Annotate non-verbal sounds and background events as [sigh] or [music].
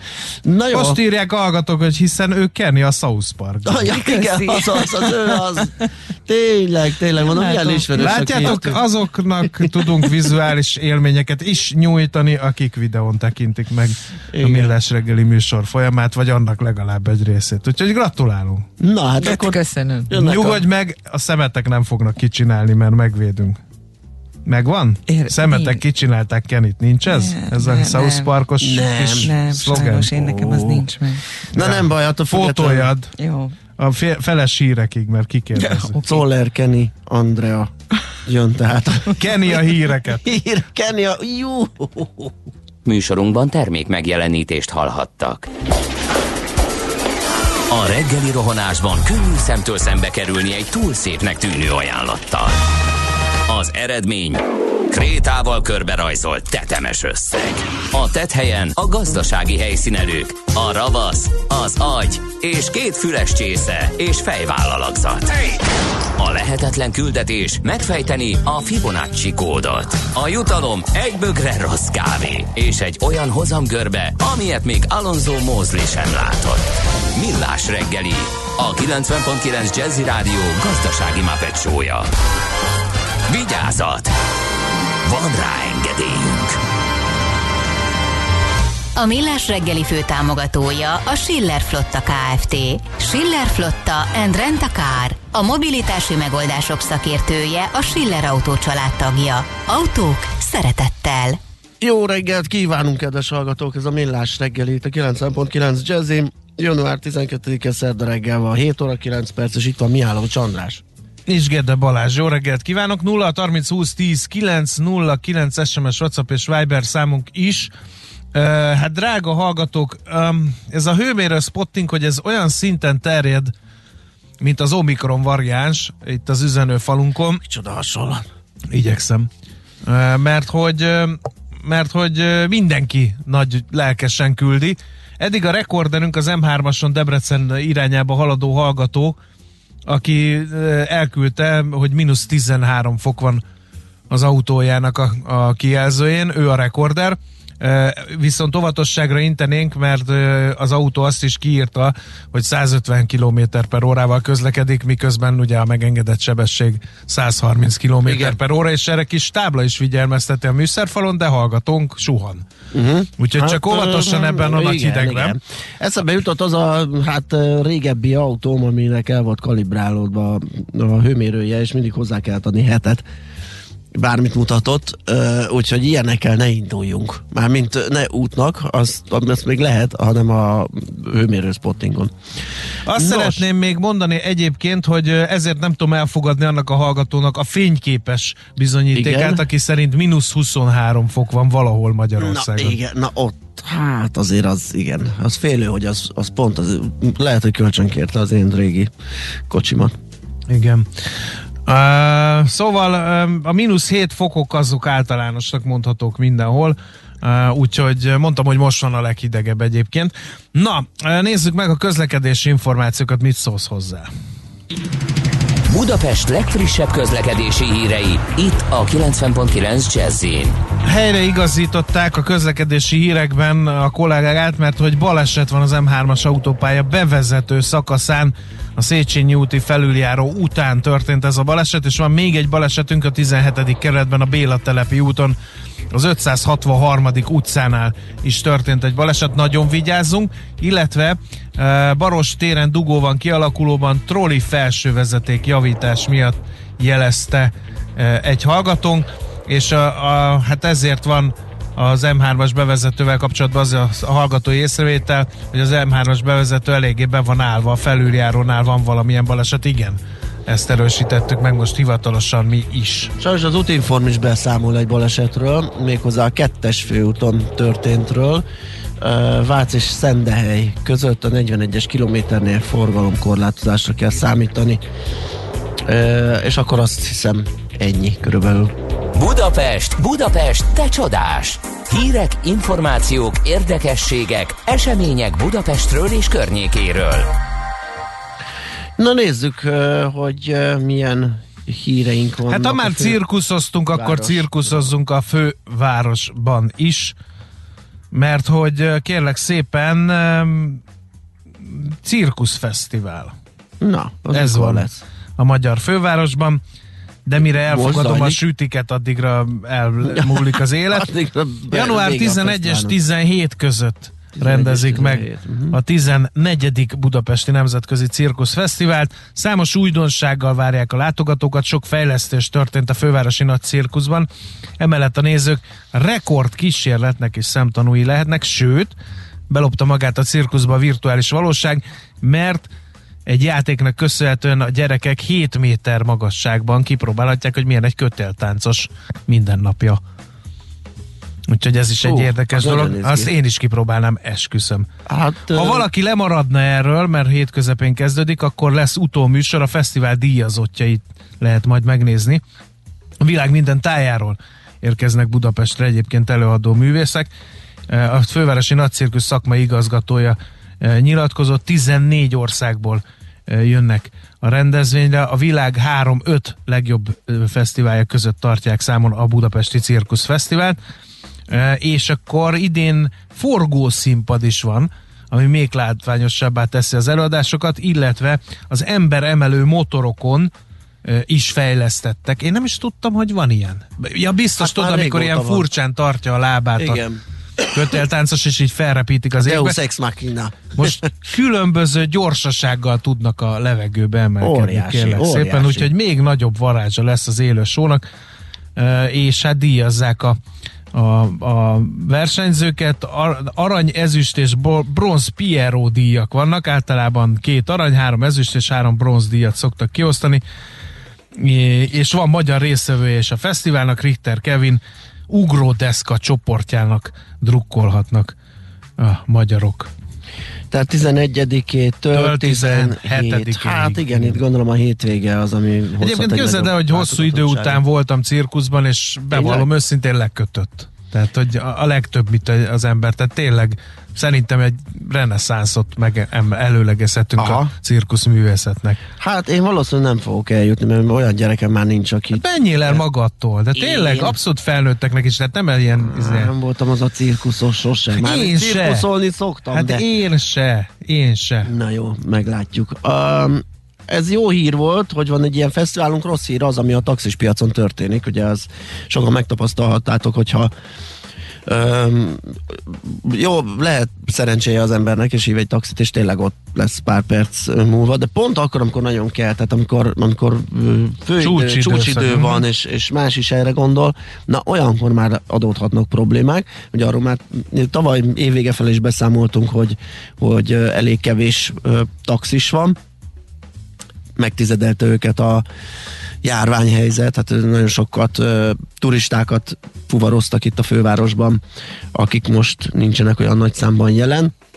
Na jó. Most írják hallgatók, hogy hiszen ő Kenny a South Park. Ah, ja, igen, az, az, az, ő az. Tényleg, tényleg, mondom, milyen Látom. ismerős. Látjátok, azoknak tudunk vizuális élményeket is nyújtani, akik videón tekintik meg Igen. a Millás reggeli műsor folyamát, vagy annak legalább egy részét. Úgyhogy gratulálunk. Na, hát Hát akkor köszönöm. Nyugodj meg, a szemetek nem fognak kicsinálni, mert megvédünk. Megvan? Ér- Szemetek nincs. kicsinálták Kenit, nincs ez? Nem, ez a nem, South nem. Parkos Nem, kis Nem, szlogen? sajnos én nekem az nincs meg. Na nem baj, attól függetlenül Fotójad Jó. a fe- feles hírekig, mert kikérdezzük. Czoller, Kenny, Andrea jön tehát. Kenny a híreket. Hír, Kenny, a... Jú. Műsorunkban termék megjelenítést hallhattak. A reggeli rohanásban könnyű szemtől szembe kerülni egy túl szépnek tűnő ajánlattal. Az eredmény krétával körberajzolt tetemes összeg. A tethelyen a gazdasági helyszínelők, a ravasz, az agy és két füles csésze és fejvállalakzat. A lehetetlen küldetés megfejteni a Fibonacci kódot. A jutalom egy bögre rossz kávé és egy olyan hozamgörbe, amilyet még Alonso Mosley sem látott. Millás reggeli, a 90.9 Jazzy Rádió gazdasági mapetsója. Vigyázat! Van rá engedélyünk! A Millás reggeli fő támogatója a Schiller Flotta KFT. Schiller Flotta and Rent a Car. A mobilitási megoldások szakértője a Schiller Autó tagja. Autók szeretettel. Jó reggelt kívánunk, kedves hallgatók! Ez a Millás reggeli, itt a 90.9 Jazzim. Január 12-e szerda reggel van, 7 óra 9 perc, és itt van Mihály Csandrás. És Gede Balázs, jó reggelt kívánok! 0 30 20 10 9 0 9 SMS, WhatsApp és Viber számunk is. Uh, hát drága hallgatók, um, ez a hőmérő spotting, hogy ez olyan szinten terjed, mint az Omikron variáns itt az üzenőfalunkon. Micsoda hasonlat. Igyekszem. Uh, mert hogy uh, mert hogy mindenki nagy lelkesen küldi. Eddig a rekorderünk az M3-ason Debrecen irányába haladó hallgató, aki elküldte, hogy mínusz 13 fok van az autójának a, a kijelzőjén, ő a rekorder. Viszont óvatosságra intenénk, mert az autó azt is kiírta, hogy 150 km per órával közlekedik, miközben ugye a megengedett sebesség 130 km Igen. per óra, és erre kis tábla is figyelmezteti a műszerfalon, de hallgatónk suhan. Uh-huh. Úgyhogy hát, csak óvatosan ebben a nagy hidegben. Igen. Eszembe jutott az a hát régebbi autóm, aminek el volt kalibrálódva a hőmérője, és mindig hozzá kellett adni hetet bármit mutatott, úgyhogy ilyenekkel ne induljunk. Mármint ne útnak, az, azt még lehet, hanem a hőmérő spottingon. Azt Nos. szeretném még mondani egyébként, hogy ezért nem tudom elfogadni annak a hallgatónak a fényképes bizonyítékát, igen? aki szerint mínusz 23 fok van valahol Magyarországon. Na igen, na ott Hát azért az, igen, az félő, hogy az, az pont, az, lehet, hogy kölcsönkérte az én régi kocsimat. Igen. Uh, szóval uh, a mínusz 7 fokok azok általánosnak mondhatók mindenhol, uh, úgyhogy mondtam, hogy most van a leghidegebb egyébként. Na, uh, nézzük meg a közlekedési információkat, mit szólsz hozzá. Budapest legfrissebb közlekedési hírei, itt a 90.9 jazz Helyre igazították a közlekedési hírekben a kollégát, mert hogy baleset van az M3-as autópálya bevezető szakaszán, a Széchenyi úti felüljáró után történt ez a baleset, és van még egy balesetünk a 17. kerületben a Béla telepi úton, az 563. utcánál is történt egy baleset, nagyon vigyázzunk, illetve e, Baros téren dugó van kialakulóban, troli felsővezeték javítás miatt jelezte e, egy hallgatónk, és a, a, hát ezért van az M3-as bevezetővel kapcsolatban az a, hallgatói észrevétel, hogy az M3-as bevezető eléggé be van állva, a felüljárónál van valamilyen baleset, igen. Ezt erősítettük meg most hivatalosan mi is. Sajnos az útinform is beszámol egy balesetről, méghozzá a kettes főúton történtről. Vác és Szendehely között a 41-es kilométernél forgalomkorlátozásra kell számítani. És akkor azt hiszem ennyi körülbelül. Budapest, Budapest, te csodás! Hírek, információk, érdekességek, események Budapestről és környékéről. Na nézzük, hogy milyen híreink vannak. Hát ha már cirkuszoztunk, város. akkor cirkuszozzunk a fővárosban is, mert hogy kérlek szépen cirkuszfesztivál. Na, ez van lesz. a magyar fővárosban de mire elfogadom a sütiket, addigra elmúlik az élet. [laughs] Január 11 és 17 között rendezik 17, meg uh-huh. a 14. Budapesti Nemzetközi Cirkusz Fesztivált. Számos újdonsággal várják a látogatókat, sok fejlesztés történt a fővárosi nagy cirkuszban. Emellett a nézők rekord kísérletnek is szemtanúi lehetnek, sőt, belopta magát a cirkuszba a virtuális valóság, mert egy játéknak köszönhetően a gyerekek 7 méter magasságban kipróbálhatják, hogy milyen egy kötéltáncos mindennapja. Úgyhogy ez is egy érdekes dolog. Azt én is kipróbálnám, esküszöm. Hát, ha valaki lemaradna erről, mert hétközepén kezdődik, akkor lesz utóműsor, a fesztivál díjazottjait lehet majd megnézni. A világ minden tájáról érkeznek Budapestre egyébként előadó művészek. A fővárosi nagycirkusz szakmai igazgatója nyilatkozott, 14 országból jönnek a rendezvényre. A világ 3-5 legjobb fesztiválja között tartják számon a Budapesti Cirkusz Fesztivált, és akkor idén forgószínpad is van ami még látványosabbá teszi az előadásokat, illetve az ember emelő motorokon is fejlesztettek. Én nem is tudtam, hogy van ilyen. Ja, biztos Hát tudod, amikor ilyen furcsán tartja a lábát Igen. a kötéltáncos, és így felrepítik az égbe. Deus Ex Machina. Most [laughs] különböző gyorsasággal tudnak a levegőbe emelkedni, Óriási, kérlek óriási. szépen, úgyhogy még nagyobb varázsa lesz az élő sónak, és hát díjazzák a, a, a versenyzőket. Ar- Arany, ezüst és bronz Piero díjak vannak, általában két arany, három ezüst és három bronz díjat szoktak kiosztani, és van magyar részvevője és a fesztiválnak, Richter Kevin ugródeszka csoportjának drukkolhatnak a magyarok. Tehát 11-től Től 17 17-ig. Hát igen, itt gondolom a hétvége az, ami Egyébként egy képzeld el, hogy hosszú idő után voltam cirkuszban, és bevallom őszintén lekötött. Tehát, hogy a, a legtöbb, mint az ember. Tehát tényleg szerintem egy reneszánszot meg előlegezhetünk Aha. a cirkuszművészetnek. Hát én valószínűleg nem fogok eljutni, mert olyan gyerekem már nincs, aki... Menjél el magadtól, de tényleg Én? abszolút felnőtteknek is, tehát nem ilyen... izé- Nem voltam az a cirkuszos sosem. Már Én se. cirkuszolni szoktam, Hát de... én se, én se. Na jó, meglátjuk. Um, ez jó hír volt, hogy van egy ilyen fesztiválunk, rossz hír az, ami a taxis piacon történik. Ugye az sokan megtapasztalhattátok, hogyha Um, jó, lehet szerencséje az embernek, és hív egy taxit, és tényleg ott lesz pár perc múlva, de pont akkor, amikor nagyon kell, tehát amikor, amikor Csúcsidőszak. csúcsidő Mhm. van, és, és más is erre gondol, na olyankor már adódhatnak problémák. Ugye arról már tavaly évvége felé is beszámoltunk, hogy, hogy elég kevés ö, taxis van, megtizedelte őket a járványhelyzet, hát nagyon sokat ö, turistákat fuvaroztak itt a fővárosban, akik most nincsenek olyan nagy számban jelen,